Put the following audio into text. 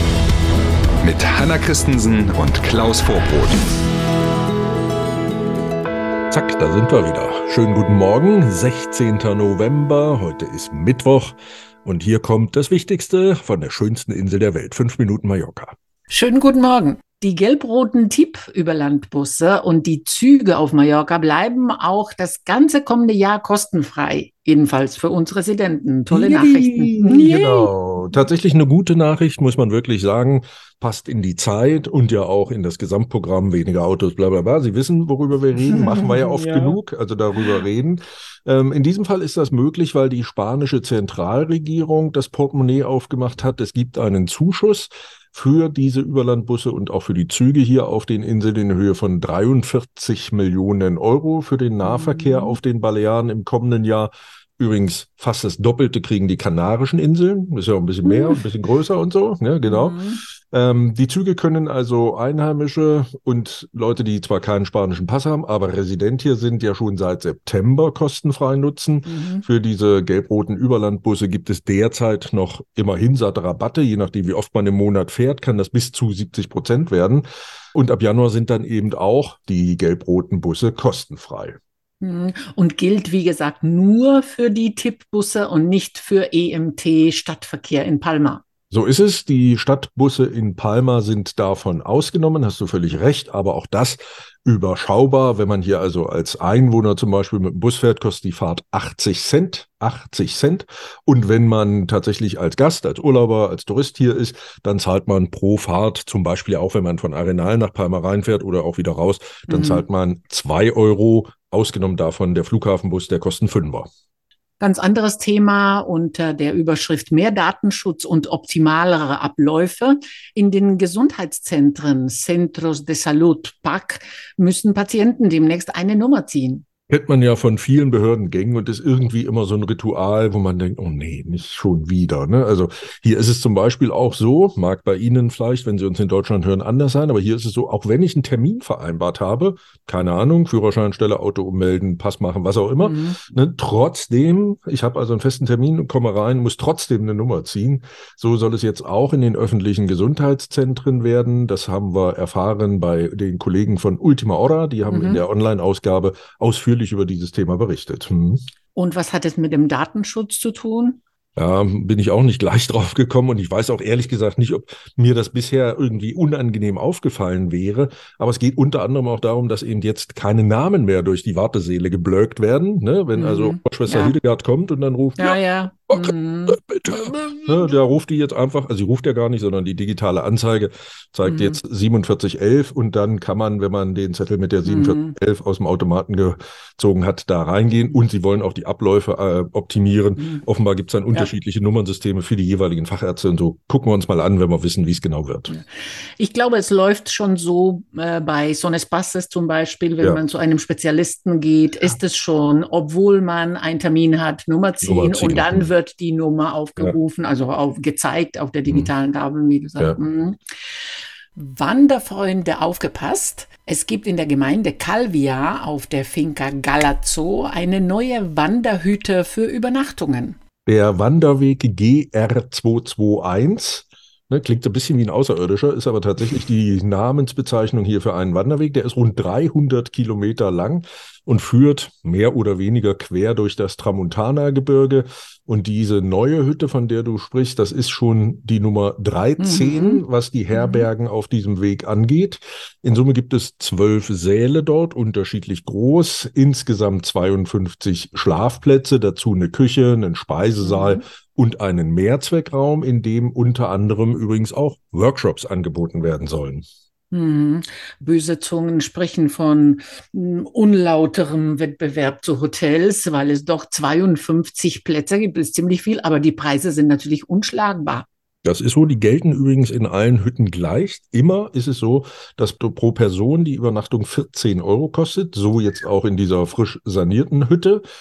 mit Hanna Christensen und Klaus Vorbrot. Zack, da sind wir wieder. Schönen guten Morgen, 16. November. Heute ist Mittwoch und hier kommt das Wichtigste von der schönsten Insel der Welt. 5 Minuten Mallorca. Schönen guten Morgen. Die gelb-roten TIP-Überlandbusse und die Züge auf Mallorca bleiben auch das ganze kommende Jahr kostenfrei. Jedenfalls für uns Residenten. Tolle Yay. Nachrichten. Yay. Genau. Tatsächlich eine gute Nachricht, muss man wirklich sagen. Passt in die Zeit und ja auch in das Gesamtprogramm weniger Autos, bla bla bla. Sie wissen, worüber wir reden. Machen wir ja oft Ja. genug, also darüber reden. Ähm, in diesem Fall ist das möglich, weil die spanische Zentralregierung das Portemonnaie aufgemacht hat. Es gibt einen Zuschuss für diese Überlandbusse und auch für die Züge hier auf den Inseln in Höhe von 43 Millionen Euro für den Nahverkehr Mhm. auf den Balearen im kommenden Jahr. Übrigens fast das Doppelte kriegen die Kanarischen Inseln. Ist ja auch ein bisschen mehr, ein bisschen größer und so. Ne, genau. Mhm. Ähm, die Züge können also Einheimische und Leute, die zwar keinen spanischen Pass haben, aber Resident hier sind, ja schon seit September kostenfrei nutzen. Mhm. Für diese gelb-roten Überlandbusse gibt es derzeit noch immerhin satte Rabatte. Je nachdem, wie oft man im Monat fährt, kann das bis zu 70 Prozent werden. Und ab Januar sind dann eben auch die gelb-roten Busse kostenfrei. Mhm. Und gilt, wie gesagt, nur für die TIP-Busse und nicht für EMT-Stadtverkehr in Palma. So ist es. Die Stadtbusse in Palma sind davon ausgenommen, hast du völlig recht, aber auch das überschaubar. Wenn man hier also als Einwohner zum Beispiel mit dem Bus fährt, kostet die Fahrt 80 Cent. 80 Cent. Und wenn man tatsächlich als Gast, als Urlauber, als Tourist hier ist, dann zahlt man pro Fahrt, zum Beispiel auch wenn man von Arenal nach Palma reinfährt oder auch wieder raus, dann Mhm. zahlt man zwei Euro. Ausgenommen davon der Flughafenbus, der kostet einen Fünfer. Ganz anderes Thema unter der Überschrift mehr Datenschutz und optimalere Abläufe. In den Gesundheitszentren Centros de Salud, PAC, müssen Patienten demnächst eine Nummer ziehen. Kennt man ja von vielen Behördengängen und ist irgendwie immer so ein Ritual, wo man denkt, oh nee, nicht schon wieder. Ne? Also hier ist es zum Beispiel auch so, mag bei Ihnen vielleicht, wenn Sie uns in Deutschland hören, anders sein, aber hier ist es so, auch wenn ich einen Termin vereinbart habe, keine Ahnung, Führerscheinstelle, Auto ummelden, Pass machen, was auch immer, Mhm. ne, trotzdem, ich habe also einen festen Termin und komme rein, muss trotzdem eine Nummer ziehen. So soll es jetzt auch in den öffentlichen Gesundheitszentren werden. Das haben wir erfahren bei den Kollegen von Ultima Hora. Die haben Mhm. in der Online-Ausgabe ausführlich über dieses Thema berichtet. Hm. Und was hat es mit dem Datenschutz zu tun? Ja, bin ich auch nicht gleich drauf gekommen und ich weiß auch ehrlich gesagt nicht, ob mir das bisher irgendwie unangenehm aufgefallen wäre. Aber es geht unter anderem auch darum, dass eben jetzt keine Namen mehr durch die Wartesäle geblöckt werden. Ne? Wenn Mhm. also Schwester Ja. Hildegard kommt und dann ruft, Ja, ja. okay. Mhm. bitte. Ne, der ruft die jetzt einfach, also sie ruft ja gar nicht, sondern die digitale Anzeige zeigt Mhm. jetzt 4711 und dann kann man, wenn man den Zettel mit der Mhm. 4711 aus dem Automaten gezogen hat, da reingehen und sie wollen auch die Abläufe äh, optimieren. Mhm. Offenbar gibt es dann unterschiedliche Nummernsysteme für die jeweiligen Fachärzte und so. Gucken wir uns mal an, wenn wir wissen, wie es genau wird. Ich glaube, es läuft schon so äh, bei Sones Passes zum Beispiel, wenn Ja. man zu einem Spezialisten geht, ist es schon, obwohl man einen Termin hat, Nummer ziehen, Nummer ziehen, und dann mhm. Wird die Nummer aufgerufen, also auf, gezeigt auf der digitalen Tafel, wie du sagst. Ja. Mhm. Wanderfreunde aufgepasst. Es gibt in der Gemeinde Calvia auf der Finca Galazzo eine neue Wanderhütte für Übernachtungen. Der Wanderweg GR221 ne, klingt so ein bisschen wie ein Außerirdischer, ist aber tatsächlich die Namensbezeichnung hier für einen Wanderweg. Der ist rund 300 Kilometer lang und führt mehr oder weniger quer durch das Tramontana-Gebirge. Und diese neue Hütte, von der du sprichst, das ist schon die Nummer 13, Mhm. was die Herbergen auf diesem Weg angeht. In Summe gibt es zwölf Säle dort, unterschiedlich groß, insgesamt 52 Schlafplätze, dazu eine Küche, einen Speisesaal Mhm. Und einen Mehrzweckraum, in dem unter anderem übrigens auch Workshops angeboten werden sollen. Mhm. Böse Zungen sprechen von mm, unlauterem Wettbewerb zu Hotels, weil es doch 52 Plätze gibt, ist ziemlich viel, aber die Preise sind natürlich unschlagbar. Das ist so, die gelten übrigens in allen Hütten gleich. Immer ist es so, dass pro Person die Übernachtung 14 Euro kostet, so jetzt auch in dieser frisch sanierten Hütte.